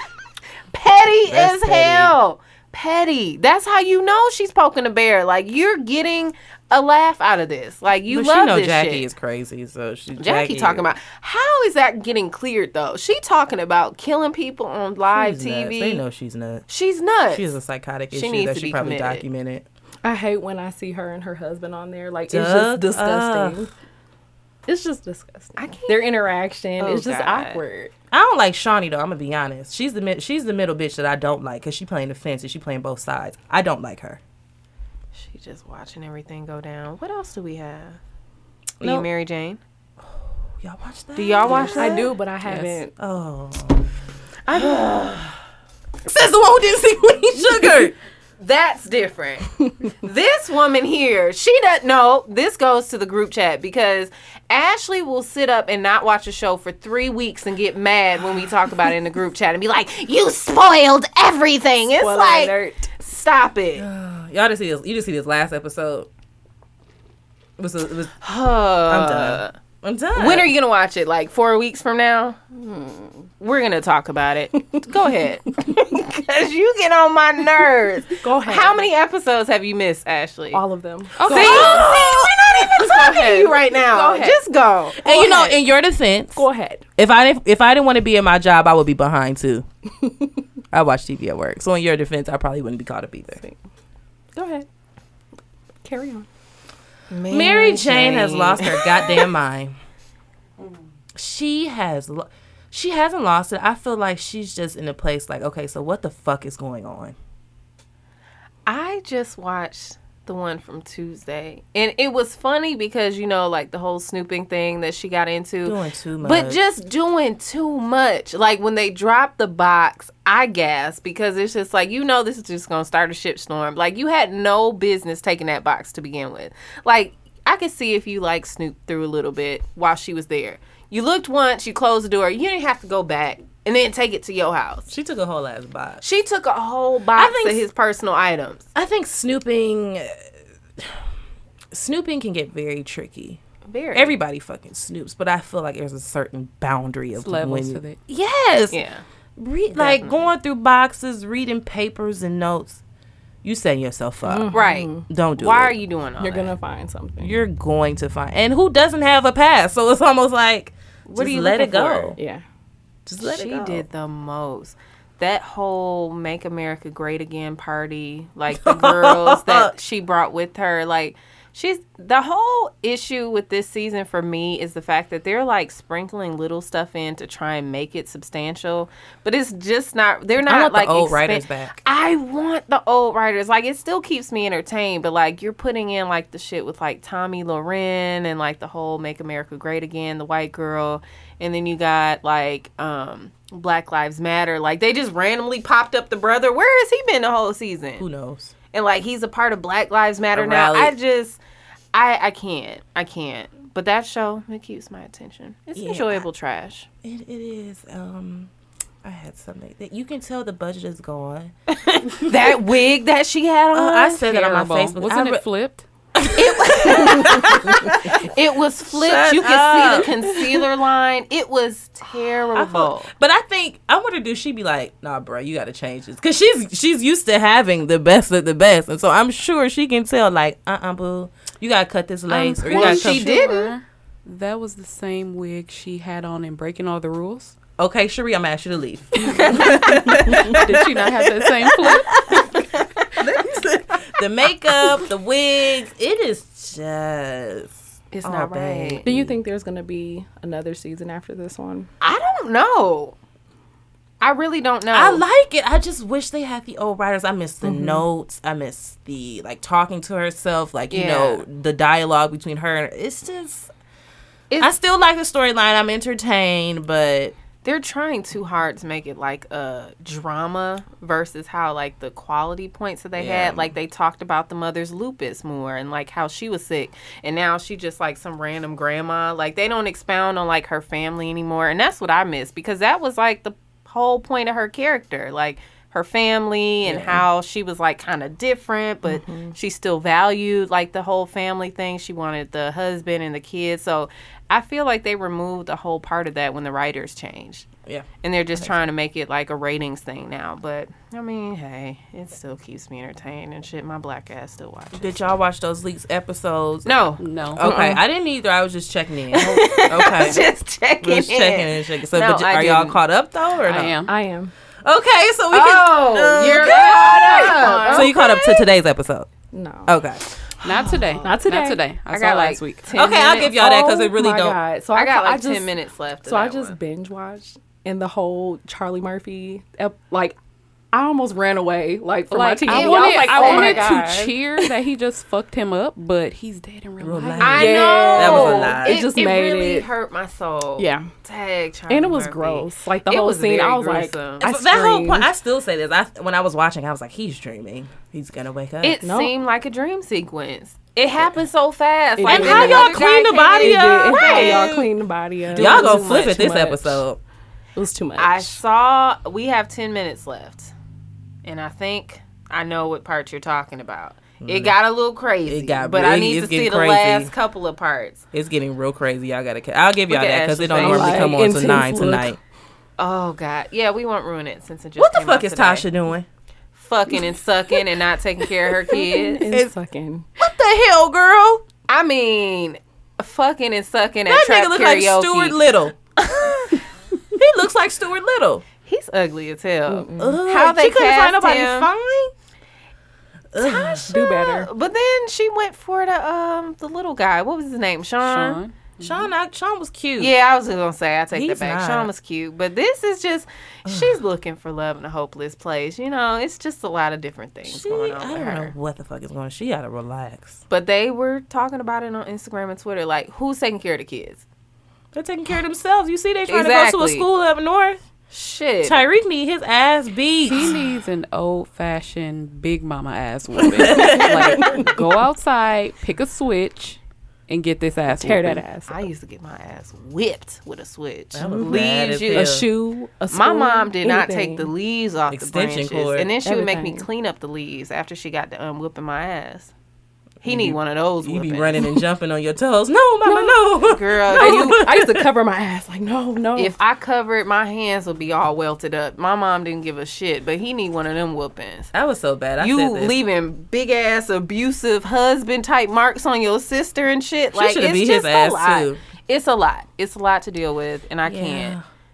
petty That's as petty. hell. Petty. That's how you know she's poking a bear. Like you're getting a laugh out of this. Like you but love she know this Jackie shit. is crazy, so she Jackie, talking about how is that getting cleared though? She talking about killing people on live she's nuts. TV. They know she's nuts. She's nuts. She has a psychotic She issue needs that to she be probably committed. documented. I hate when I see her and her husband on there. Like it's Duck just disgusting. It's just disgusting. I can't- Their interaction Oh, is just God. awkward. I don't like Shawnee though. I'm gonna be honest. She's the mid- she's the middle bitch that I don't like because she playing the fence and she playing both sides. I don't like her. She just watching everything go down. What else do we have? Are Nope. you Mary Jane? Y'all watch that? Do y'all watch that? I do, but I haven't. Oh. Says the one who didn't see Queen Sugar. That's different. this woman here, she doesn't know. This goes to the group chat because Ashley will sit up and not watch a show for three weeks and get mad when we talk about it in the group chat and be like, "You spoiled everything." It's Spoiler like, alert. stop it. y'all just see this. You just see this last episode. It was, it was, I'm Uh, done. I'm done. When are you gonna watch it? Like four weeks from now? Hmm, We're gonna talk about it. Go ahead, because you get on my nerves. Go ahead. How many episodes have you missed, Ashley? All of them. See, see, we're not even talking to you right now. Go ahead. Just go. And you know, in your defense, Go ahead. if I didn't, if I didn't want to be in my job, I would be behind too. I watch TV at work, so in your defense, I probably wouldn't be caught up either. Go ahead. Carry on. Mary, Mary Jane has lost her goddamn mind. She has lo- she hasn't lost it. I feel like she's just in a place like, okay, so what the fuck is going on? I just watched the one from Tuesday, and it was funny because you know, like the whole snooping thing that she got into, Doing too much. but just doing too much. Like when they dropped the box, I gasped because it's just like you know, this is just gonna start a shit storm. Like you had no business taking that box to begin with. Like I could see if you like snooped through a little bit while she was there. You looked once, you closed the door, you didn't have to go back and then take it to your house. she took a whole ass box. She took a whole box think of s- his personal items. I think snooping snooping can get very tricky. Very. Everybody fucking snoops, but I feel like there's a certain boundary of Levels when to you- that. Yes. Yeah. Re- like going through boxes, reading papers and notes. You setting yourself up. Right. Don't do Why it. are you doing all You're that? gonna find something. you're going to find and who doesn't have a past so it's almost like what are do you you let it looking go yeah. just let she it go did the most. That whole "Make America Great Again" party, like the girls that she brought with her, like she's the whole issue with this season for me is the fact that they're like sprinkling little stuff in to try and make it substantial, but it's just not. They're not want the like old writers back. I want the old writers. Like it still keeps me entertained, but like you're putting in like the shit with like Tommy Loren and like the whole Make America Great Again, the white girl, and then you got like um Black Lives Matter. Like they just randomly popped up the brother. Where has he been the whole season? who knows and like he's a part of Black Lives Matter A now. rally. I just, I I can't, I can't. But that show it keeps my attention. It's Yeah. enjoyable trash. it, it is um i had something that you can tell the budget is gone That wig that she had on, Uh, Uh-huh. i said that on my Terrible. facebook Wasn't I re- it flipped? it was flipped. Shut you could up. see the concealer line. It was I terrible. thought- but I think I wonder do she be like, nah, bro, you gotta change this because she's she's used to having the best of the best, and so I'm sure she can tell like, uh, uh boo, you gotta cut this lace or you pretty gotta sure- cut. she didn't. That was the same wig she had on in Breaking All the Rules. Okay, Cherie, I'm gonna ask you to leave. Did she not have that same flip? the makeup, the wigs, it is just It's Oh, not right. babe. Do you think there's gonna be another season after this one? I don't know. I really don't know. I like it. I just wish they had the old writers. I miss the Mm-hmm. notes. I miss the like talking to herself, like you Yeah. know the dialogue between her. and It's just. It's- I still like the storyline. I'm entertained, but they're trying too hard to make it like a drama versus how like the quality points that they had like they talked about the mother's lupus more and like how she was sick and now she just like some random grandma like they don't expound on like her family anymore and that's what i miss because that was like the whole point of her character like her family and how she was like kind of different, but she still valued like the whole family thing. She wanted the husband and the kids. So I feel like they removed a whole part of that when the writers changed. Yeah. And they're just trying to make it like a ratings thing now. But I mean, hey, it still keeps me entertained and shit. My black ass still watches. Did y'all watch those leaks episodes? No. Oh, No. Okay, I didn't either. I was just checking in. Okay. Just checking. just checking in. Checking. So, No, but I are y'all didn't. caught up though, or no? I am. I am. Okay, so we Oh, can. you're Okay. caught up. So you caught up to today's episode. No. Oh. Okay. Not today. Not today. Not today. I, I saw got like last week. 10 Okay, I'll minutes. give y'all that because Oh it really my don't. God. So I got like I just, ten minutes left. of So I that just one. binge watched and the whole Charlie Murphy, ep- like I almost ran away like from Like my TV. I was wanted, like, I oh my wanted God. to cheer that he just fucked him up, but he's dead in real, Real life. life. I Yeah. know That was a lie. It just made really it- hurt my soul. Yeah. Tag Charlie And it was Murphy. gross. Like the It whole was scene, very I was gruesome. like, I But that whole screamed. point, I still say this. I when I was watching, I was like, he's dreaming. He's gonna wake up. It No. seemed like a dream sequence. It happened so fast. It like did. then And how another y'all guy clean the came body in. It did. And how Right. y'all cleaned the body up. y'all It was gonna too flip much, at this too much. episode. It was too much. I saw we have 10 minutes left. And I think I know what part you're talking about. It got a little crazy. Mm. It got but I big. need It's to see getting the crazy. last couple of parts. It's getting real crazy. Y'all gotta. ca- I'll give y'all Look at that because it don't Ashley's face. normally come Like, on intense to nine look. tonight. Oh god. Yeah, we won't ruin it since it just What the came out fuck is today. Tasha doing? Fucking and sucking and not taking care of her kids. it's fucking. What the hell, girl? I mean, fucking and sucking at That trap nigga look like karaoke. Stuart Little. he looks like Stuart Little. He's ugly as hell. Ugh, How they she couldn't cast find nobody him. fine. Ugh. Tasha. Do better. Uh, But then she went for the um the little guy. What was his name? Sean. Sean. Sean, I, Sean was cute. Yeah, I was gonna say I take He's that back. not. Sean was cute, but this is just she's looking for love in a hopeless place. You know, it's just a lot of different things She, going on I with don't her. know what the fuck is going on. She gotta relax. But they were talking about it on Instagram and Twitter. Like, who's taking care of the kids? They're taking care of themselves. You see, they trying to go to a Exactly. school up north. Shit. Tyreek need his ass beat. He needs an old fashioned big mama ass whooping. like, go outside, pick a switch, and get this ass Tear that whooping. ass. I used to get my ass whipped with a switch. That was bad as Leaves you hell. A shoe, a My spoon, mom did not take the anything. leaves off Extension the branches, cord. and then she would make me Everything. clean up the leaves after she got done whipping my ass. He need one of those. You be whippings. running and jumping on your toes. No, mama, no. girl. I if used, you- to, I used to cover my ass like no, no. if I covered, my hands would be all welted up. My mom didn't give a shit, but he need one of them whoopings. That was so bad. I You said this. leaving big ass abusive husband type marks on your sister and shit. like shoulda it's beat his just a ass, lot. too. It's a lot. It's a lot to deal with, and I Yeah. can't.